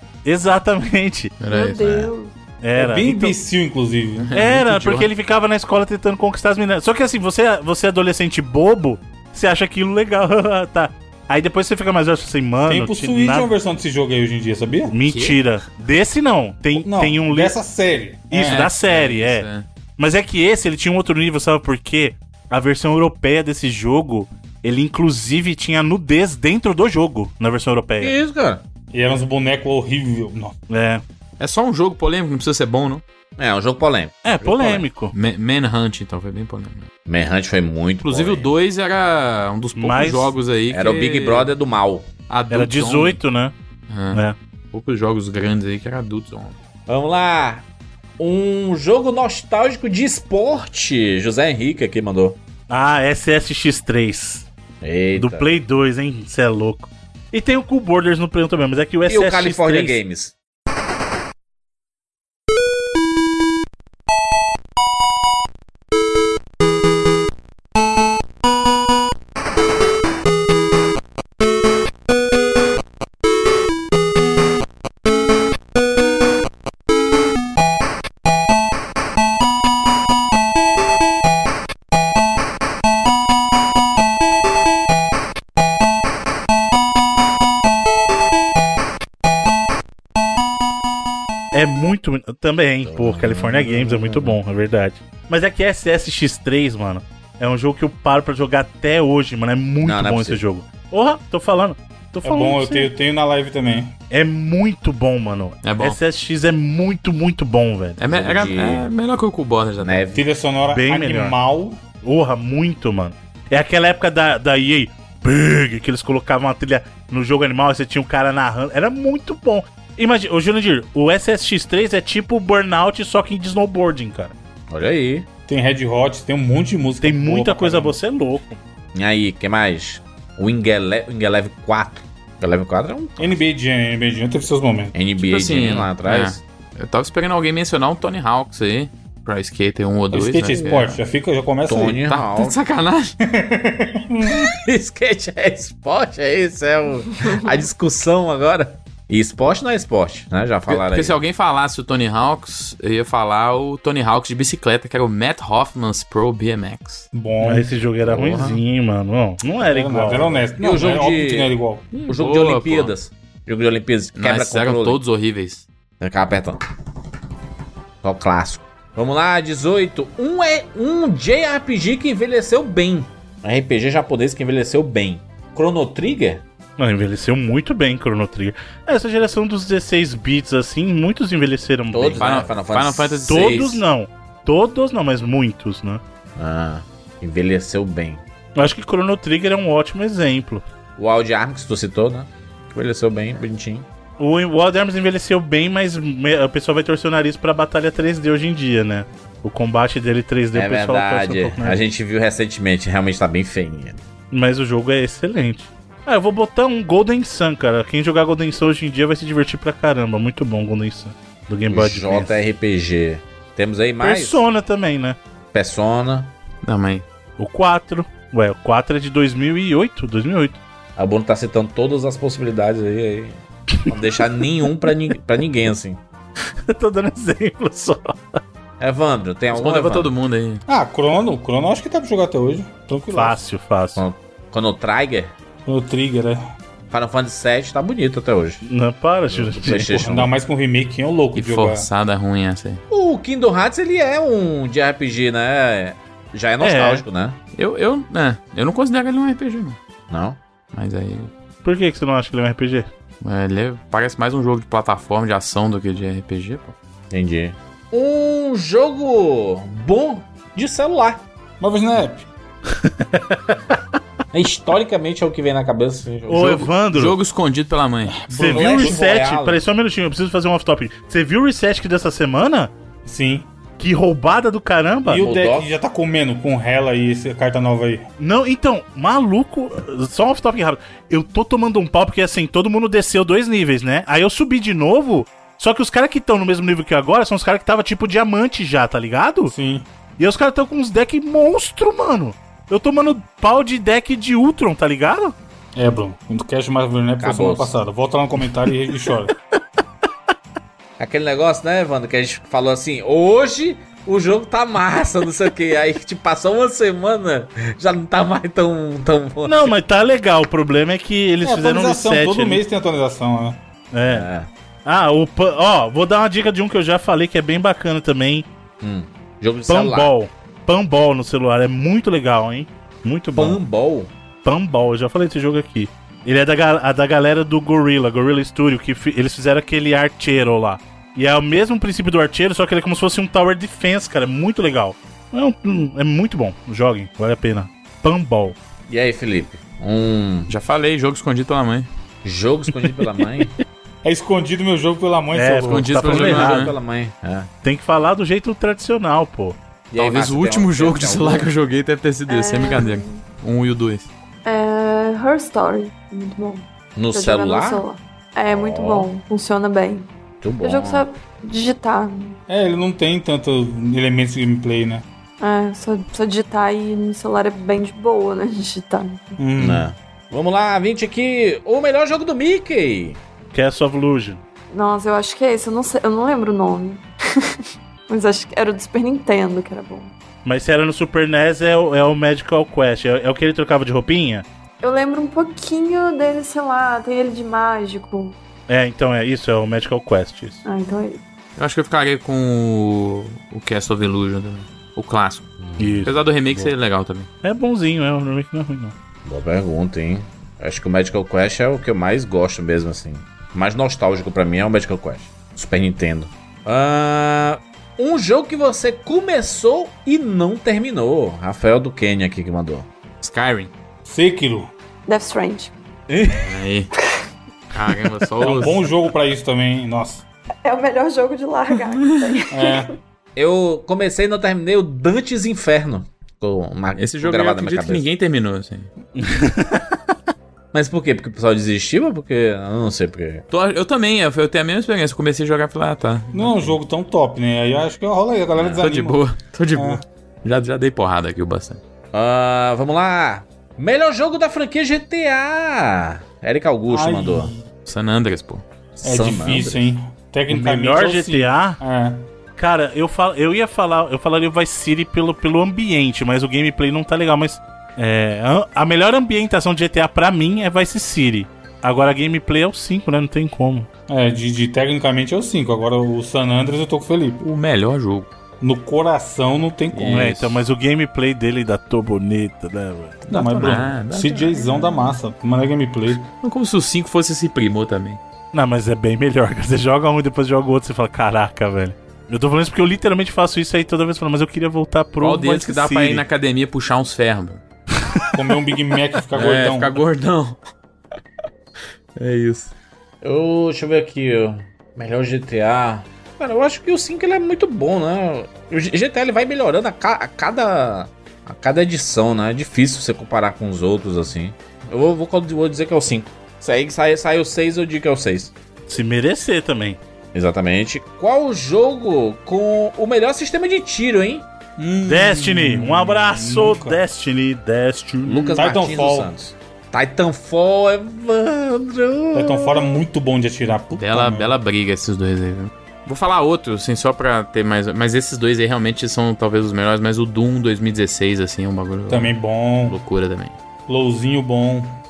Exatamente. Era Meu isso. né? né? Deus. Era. é bem Então- imbecil, inclusive. né? Era, muito porque ele ficava na escola tentando conquistar as meninas. Só que assim, você, você é adolescente bobo, você acha aquilo legal, tá. Aí depois você fica mais velho, você fala assim, mano, Tem pro ti- Switch nada- uma versão desse jogo aí hoje em dia, sabia? Mentira. Desse não. Tem, Não, tem um li- dessa série. Isso, É. da série, é. isso, Mas é que esse, ele tinha um outro nível, sabe por quê? A versão europeia desse jogo, ele inclusive tinha nudez dentro do jogo, na versão Que europeia. isso, cara? É. E eram uns bonecos horríveis. Não. É. É só um jogo polêmico, não precisa ser bom, não. É, é um jogo polêmico. É, polêmico. Ma- Manhunt, então, foi bem polêmico. Manhunt foi muito Inclusive, o polêmico. 2 era um dos poucos Mas jogos aí Era o que- Big Brother do mal. adultos Era 18, né? only. É. É. Poucos jogos grandes aí que era adultos only. Vamos lá. Um jogo nostálgico de esporte. José Henrique aqui mandou. Ah, SSX3. Eita. Do Play 2, hein? Você é louco. E tem o Cool Borders no Play 1 também, mas é que o e o California SSX3... Games. É muito... Também, pô, California Games é muito bom, é verdade. Mas é que SSX3, mano, é um jogo que eu paro pra jogar até hoje, mano. É muito Não, não é bom possível. esse jogo. Porra, tô falando. Tô É falando. bom, pra eu você. tenho, eu tenho na live também. É muito bom, mano. É bom. SSX é muito, muito bom, velho. É, me- Jogo era- de- Né? é melhor que o Cool Borders até. Neve. Trilha sonora Bem melhor. animal. Porra, muito, mano. É aquela época da, da EA Big, que eles colocavam uma trilha no jogo animal e você tinha um cara narrando. Era muito bom. Imagina, ô Jurandir, o SSX3 é tipo o Burnout, só que em de snowboarding, cara. Olha aí. Tem Red Hot, tem um monte de música. Tem boa muita pra coisa boa, caramba. você é louco. E aí, que mais? Wing Ele- Wing Eleven 4. Wing Eleven 4 é um é. NBA Jam, NBA Jam teve seus momentos. NBA Tipo assim, de lá atrás. Eu tava esperando alguém mencionar um Tony Hawks aí. Pra Skater 1 ou 2. É Skate né? né? Sport, já, fica, já começa aí. Tony Tá, tá de Hawk. sacanagem. Skate é esporte? É isso? É o- a discussão agora? E esporte não é esporte, né? Já Porque, falaram aí. se alguém falasse o Tony Hawks, eu ia falar o Tony Hawks de bicicleta, que era o Matt Hoffman's Pro BMX. Bom, Mas esse jogo era Porra. ruimzinho, mano. Não, não era era, igual. nada, era honesto. o jogo é de- óbvio que não era igual. O jogo de Boa, pô. Olimpíadas. Jogo é de Olimpíadas. Não, Quebra esses eram controle. todos horríveis. Tem que ficar apertando. Só o clássico. Vamos lá, 18. Um é um JRPG que envelheceu bem. RPG japonês que envelheceu bem. Chrono Trigger? Não, envelheceu muito bem Chrono Trigger. Essa geração dos 16 bits, assim, muitos envelheceram Todos, bem. né? Final, Final Final, Fantasy Fantasy Todos VI. não. Todos não, mas muitos, né? Ah, envelheceu bem. Eu acho que Chrono Trigger é um ótimo exemplo. O Wild Arms que tu citou, né? Envelheceu bem, bonitinho. O Wild Arms envelheceu bem, mas me- o pessoal vai torcer o nariz pra batalha 3D hoje em dia, né? O combate dele 3D, é o pessoal verdade. torce um pouco, né? A gente viu recentemente, realmente tá bem feinha. Mas o jogo é excelente. Ah, eu vou botar um Golden Sun, cara. Quem jogar Golden Sun hoje em dia vai se divertir pra caramba. Muito bom Golden Sun. Do Game Boy Advance. JRPG. Temos aí mais Persona também, né? Persona. Não, mas Então, O 4. Ué, o 4 é de 2008, 2008. A Bruno tá citando todas as possibilidades aí. aí. Não deixar nenhum pra, ni pra ninguém, assim. Eu tô dando exemplo só. Evandro, tem algum respondeu pra Evandro? todo mundo aí. Ah, Chrono, Chrono acho que tá pra jogar até hoje. Tranquilo. Fácil, fácil. Quando o Trigger, No Trigger, é. Final Fantasy VII tá bonito até hoje. Não, para, Do Jurandir. PlayStation. Ainda mais com o remake, é um louco Que é de jogar. forçada ruim essa aí. O Kingdom Hearts, ele é um de RPG, né? Já é nostálgico, né? Eu, eu, né, eu não considero ele um RPG, não. Não? Mas aí. Por que, que você não acha que ele é um RPG? Ele é- parece mais um jogo de plataforma, de ação do que de RPG, pô. Entendi. Um jogo bom de celular. Marvel Snap. É, Historicamente é o que vem na cabeça. assim, jogo. Ô, Evandro, Jogo escondido pela mãe. você viu o Clash reset? Royale. Peraí, só um minutinho, eu preciso fazer um off-topic. Você viu o reset que dessa semana? Sim. Que roubada do caramba! E o Modoc? deck já tá comendo com Hela e essa carta nova aí. Não, então, maluco, só um off-topic rápido. Eu tô tomando um pau porque assim, todo mundo desceu dois níveis, né? Aí eu subi de novo, só que os caras que estão no mesmo nível que eu agora são os caras que tava tipo diamante já, tá ligado? Sim. E aí os caras estão com uns deck monstro, mano. Eu tomando pau de deck de Ultron, tá ligado? É, Bruno. No cast Marvel Snap foi semana Acabou-se. passada. Volta lá no comentário e, e chora. Aquele negócio, né, Evandro, que a gente falou assim, hoje o jogo tá massa, não sei o quê. Aí, tipo, passou uma semana, já não tá mais tão, tão bom. Não, mas tá legal. O problema é que eles É, fizeram um atualização. reset. Todo ali. mês tem atualização, né? É. É. Ah, o pan... ó, vou dar uma dica de um que eu já falei que é bem bacana também. Jogo de celular. Panball. Panball no celular é muito legal, hein? Muito bom. Panball? Panball, eu já falei desse jogo aqui. Ele é da, ga- a da galera do Gorilla, Gorilla Studio, que fi- eles fizeram aquele archeiro lá. E é o mesmo princípio do archeiro, só que ele é como se fosse um Tower Defense, cara. É muito legal. É, um- um- é muito bom. Joguem, vale a pena. Panball. E aí, Felipe? Um Já falei, jogo escondido pela mãe. jogo escondido pela mããe? É escondido meu jogo pela mãe, É, seu louco. Escondido tá pela falando mãe. errado. Um Pela mãe. É. Tem que falar do jeito tradicional, pô. E aí, Talvez Márcio, o tem último um- jogo de tem um- celular que eu joguei deve ter sido esse, sem brincadeira. Um e o dois. É. Her Story. É Muito bom. No Tô jogando no celular? É, muito Ó. bom. Funciona bem. Muito bom. O jogo só digitar. É, ele não tem tanto elementos de gameplay, né? É, só, só digitar e no celular é bem de boa, né? Digitar. Hum. Né? Vamos lá, 20 aqui. O melhor jogo do Mickey. Cast of Illusion. Nossa, eu acho que é esse. Eu não, sei- eu não lembro o nome. Mas acho que era o do Super Nintendo que era bom. Mas se era no Super NES, é o, é o Magical Quest. É, é o que ele trocava de roupinha? Eu lembro um pouquinho dele, sei lá, tem ele de mágico. É, então é isso, é o Magical Quest. isso. Ah, então ele. Eu acho que eu ficaria com o, o Cast of Illusion também. O clássico. Isso. Apesar do remake ser legal também. É bonzinho, é. O remake não é ruim, não. Boa pergunta, hein? Acho que o Magical Quest é o que eu mais gosto mesmo, assim. O mais nostálgico pra mim é o Magical Quest. Super Nintendo. Ah, um jogo que você começou e não terminou. Rafael do Quênia aqui que mandou. Skyrim. Sekiro. Death Strange. Aí. Caramba, só É um os... bom jogo pra isso também, hein? nossa. É o melhor jogo de largar É. Eu comecei e não terminei o Dantes Inferno. Ficou mar- Esse ficou jogo eu gravado na minha acredito que cabeça. ninguém terminou, assim. Mas por quê? Porque o pessoal desistiu ou porque... Eu não sei porque... Tô- eu também, eu, eu tenho a mesma experiência. Eu comecei a jogar e falei, ah, tá. Não é um jogo tão top, né? Aí eu acho que rola aí, a galera Tô desanima. de boa, tô de É. boa. Já, já dei porrada aqui o bastante. Ah, vamos lá. Melhor jogo da franquia GTA. Eric Augusto Ai, mandou. San Andreas, pô. É difícil, hein? O Tecnicamente. melhor eu Então, sim. GTA? É. Cara, eu, fal, eu ia falar, eu falaria o Vice City pelo, pelo ambiente, mas o gameplay não tá legal, mas. É, a- a melhor ambientação de GTA pra mim é Vice City. Agora a gameplay é o 5, né? Não tem como. É, de, de tecnicamente é o 5. Agora o San Andreas eu tô com o Felipe. O melhor jogo. No coração não tem como. Isso. É, então, mas o gameplay dele da tô bonita, né, velho? Não, mas Bruno, nada, dá CJzão da massa. Mano, é gameplay. Não como se o 5 fosse esse primo também. Não, mas é bem melhor. cara. Você joga um e depois joga o outro, você fala, caraca, velho. Eu tô falando isso porque eu literalmente faço isso aí toda vez falando, mas eu queria voltar pro Qual deles Vice que dá pra City. ir na academia puxar uns ferros? meu? Comer um Big Mac e ficar gordão. É, ficar gordão. é isso. Eu, deixa eu ver aqui. ó. Melhor GTA. Cara, eu acho que o 5 ele é muito bom, né? O G- GTA ele vai melhorando a, ca- a cada a cada edição, né? É difícil você comparar com os outros assim. Eu vou, vou- vou dizer que é o 5. Se aí sai, sai o 6, eu digo que é o 6. Se merecer também. Exatamente. Qual o jogo com o melhor sistema de tiro, hein? Hum, Destiny, um abraço, nunca. Destiny, Destiny. Lucas Martins dos Hum, Titanfall. Santos. Titanfall, Evandro. Titanfall é muito Tá bom de atirar. Puta Bela, merda. bela briga esses dois aí, viu? Vou falar outro, assim, só pra ter mais. Mas esses dois aí realmente são talvez os melhores, mas o Doom 2016, assim, é um bagulho. Também bom. Loucura também. Lowzinho bom.